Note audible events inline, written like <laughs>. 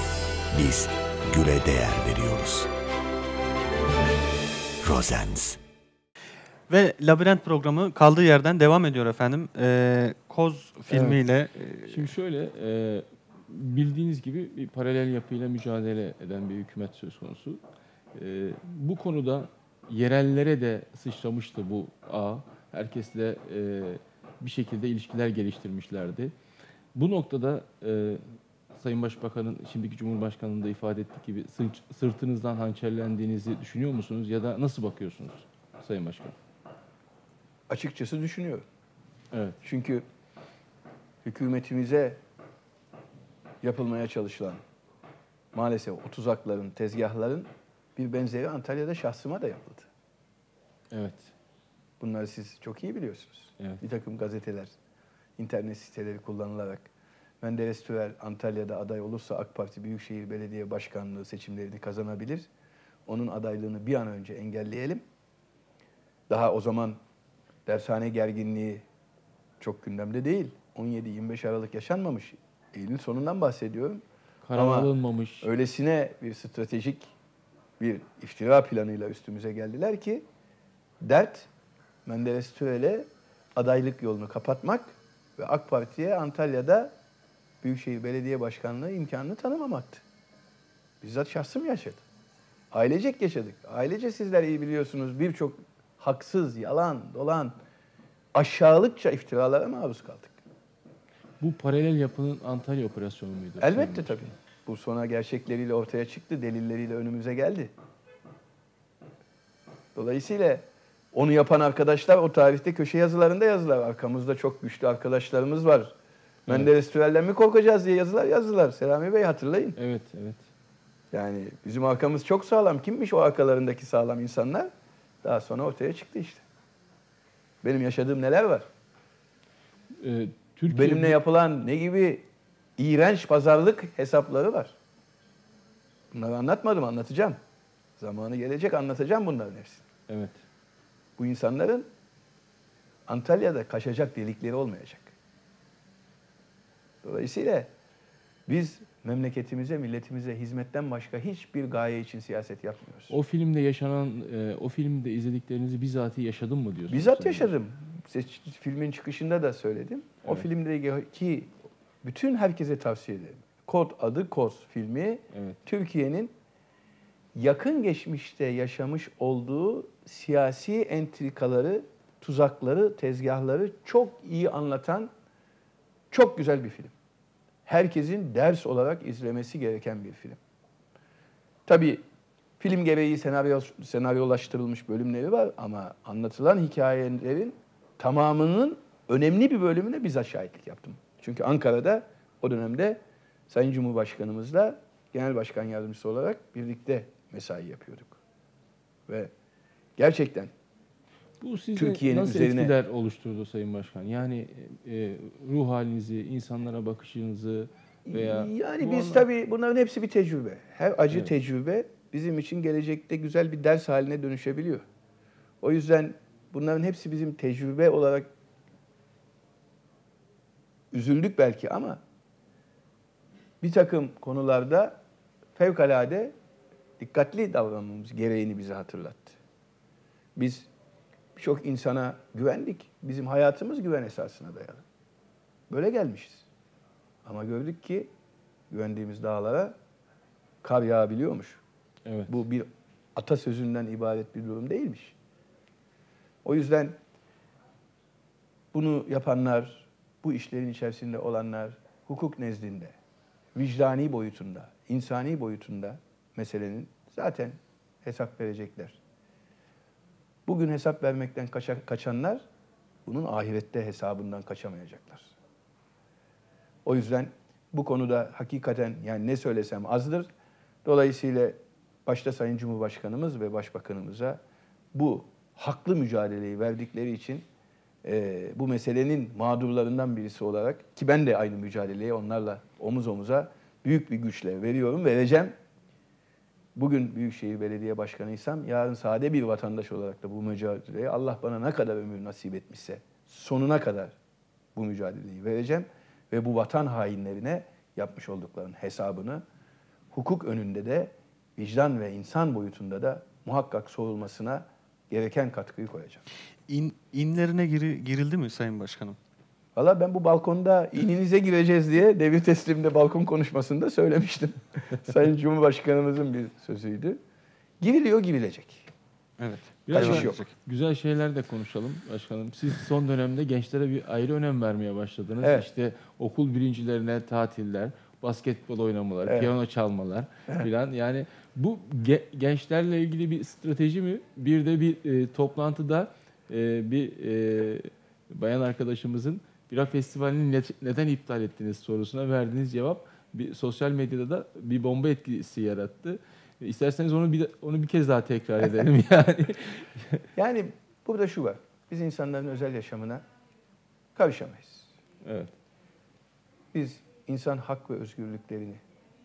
biz güle değer veriyoruz. Rosens Ve Labirent programı kaldığı yerden devam ediyor efendim. Ee, Koz filmiyle e, Şimdi şöyle, e, bildiğiniz gibi bir paralel yapıyla mücadele eden bir hükümet söz konusu. E, bu konuda yerellere de sıçramıştı bu ağ. Herkesle e, bir şekilde ilişkiler geliştirmişlerdi. Bu noktada e, Sayın Başbakan'ın, şimdiki Cumhurbaşkanı'nın da ifade ettiği gibi sırtınızdan hançerlendiğinizi düşünüyor musunuz ya da nasıl bakıyorsunuz Sayın Başkan? Açıkçası düşünüyorum. Evet. Çünkü hükümetimize yapılmaya çalışılan maalesef o tuzakların, tezgahların bir benzeri Antalya'da şahsıma da yapıldı. Evet. Bunları siz çok iyi biliyorsunuz. Evet. Bir takım gazeteler, internet siteleri kullanılarak Menderes Türel Antalya'da aday olursa AK Parti Büyükşehir Belediye Başkanlığı seçimlerini kazanabilir. Onun adaylığını bir an önce engelleyelim. Daha o zaman dershane gerginliği çok gündemde değil. 17-25 Aralık yaşanmamış. Eylül sonundan bahsediyorum. Karar Ama alınmamış. Öylesine bir stratejik bir iftira planıyla üstümüze geldiler ki dert Menderes Türel'e adaylık yolunu kapatmak ve AK Parti'ye Antalya'da Büyükşehir Belediye Başkanlığı imkanını tanımamaktı. Bizzat şahsım yaşadı. Ailecek yaşadık. Ailece sizler iyi biliyorsunuz birçok haksız, yalan, dolan, aşağılıkça iftiralara maruz kaldık. Bu paralel yapının Antalya operasyonu muydu? Elbette tabii. Bu sonra gerçekleriyle ortaya çıktı, delilleriyle önümüze geldi. Dolayısıyla onu yapan arkadaşlar o tarihte köşe yazılarında yazdılar. Arkamızda çok güçlü arkadaşlarımız var. Menderes Türel'den mi korkacağız diye yazılar yazdılar. Selami Bey hatırlayın. Evet, evet. Yani bizim arkamız çok sağlam. Kimmiş o arkalarındaki sağlam insanlar? Daha sonra ortaya çıktı işte. Benim yaşadığım neler var? Ee, Türkiye Benimle yapılan ne gibi iğrenç pazarlık hesapları var. Bunları anlatmadım, anlatacağım. Zamanı gelecek, anlatacağım bunların hepsini. Evet. Bu insanların Antalya'da kaçacak delikleri olmayacak. Dolayısıyla biz memleketimize, milletimize hizmetten başka hiçbir gaye için siyaset yapmıyoruz. O filmde yaşanan, e, o filmde izlediklerinizi bizatihi yaşadın mı diyorsunuz? Bizzat yaşadım. Filmin çıkışında da söyledim. O Evet. filmdeki bütün herkese tavsiye ederim. Kod adı Kos filmi. Evet. Türkiye'nin yakın geçmişte yaşamış olduğu siyasi entrikaları, tuzakları, tezgahları çok iyi anlatan çok güzel bir film. Herkesin ders olarak izlemesi gereken bir film. Tabii film gereği senaryo, senaryolaştırılmış bölümleri var ama anlatılan hikayelerin tamamının önemli bir bölümüne bizzat şahitlik yaptım. Çünkü Ankara'da o dönemde Sayın Cumhurbaşkanımızla Genel Başkan Yardımcısı olarak birlikte mesai yapıyorduk. Ve gerçekten Bu size Türkiye'nin nasıl üzerine- etkiler oluşturdu Sayın Başkan? Yani e, ruh halinizi, insanlara bakışınızı veya... yani biz anlam- tabii bunların hepsi bir tecrübe. Her acı Evet. tecrübe bizim için gelecekte güzel bir ders haline dönüşebiliyor. O yüzden bunların hepsi bizim tecrübe olarak üzüldük belki ama bir takım konularda fevkalade dikkatli davranmamız gereğini bize hatırlattı. Biz birçok insana güvendik. Bizim hayatımız güven esasına dayalı. Böyle gelmişiz. Ama gördük ki güvendiğimiz dağlara kar yağabiliyormuş. Evet. Bu bir atasözünden ibaret bir durum değilmiş. O yüzden bunu yapanlar, bu işlerin içerisinde olanlar hukuk nezdinde, vicdani boyutunda, insani boyutunda meselenin zaten hesap verecekler. Bugün hesap vermekten kaça- kaçanlar bunun ahirette hesabından kaçamayacaklar. O yüzden bu konuda hakikaten yani ne söylesem azdır. Dolayısıyla başta Sayın Cumhurbaşkanımız ve Başbakanımıza bu haklı mücadeleyi verdikleri için e, bu meselenin mağdurlarından birisi olarak ki ben de aynı mücadeleyi onlarla omuz omuza büyük bir güçle veriyorum, vereceğim. Bugün Büyükşehir Belediye Başkanıysam yarın sade bir vatandaş olarak da bu mücadeleye Allah bana ne kadar ömür nasip etmişse sonuna kadar bu mücadeleyi vereceğim ve bu vatan hainlerine yapmış olduklarının hesabını hukuk önünde de vicdan ve insan boyutunda da muhakkak sorulmasına gereken katkıyı koyacağım. İn, inlerine giri, girildi mi Sayın Başkanım? Valla ben bu balkonda ininize gireceğiz diye devir teslimde balkon konuşmasında söylemiştim. <laughs> Sayın Cumhurbaşkanımızın bir sözüydü. Giriliyor, girilecek. Evet. Biraz Kaçış da yok. güzel şeyler de konuşalım başkanım. Siz son dönemde gençlere bir ayrı önem vermeye başladınız. Evet. İşte okul birincilerine tatiller, basketbol oynamalar, Evet. piyano çalmalar filan. Yani bu ge- gençlerle ilgili bir strateji mi? Bir de bir e, toplantıda e, bir e, bayan arkadaşımızın bira festivalini ne- neden iptal ettiniz sorusuna verdiğiniz cevap bir sosyal medyada da bir bomba etkisi yarattı. İsterseniz onu bir onu bir kez daha tekrar <laughs> edelim yani. Yani burada şu var. Biz insanların özel yaşamına karışamayız. evet. Biz insan hak ve özgürlüklerini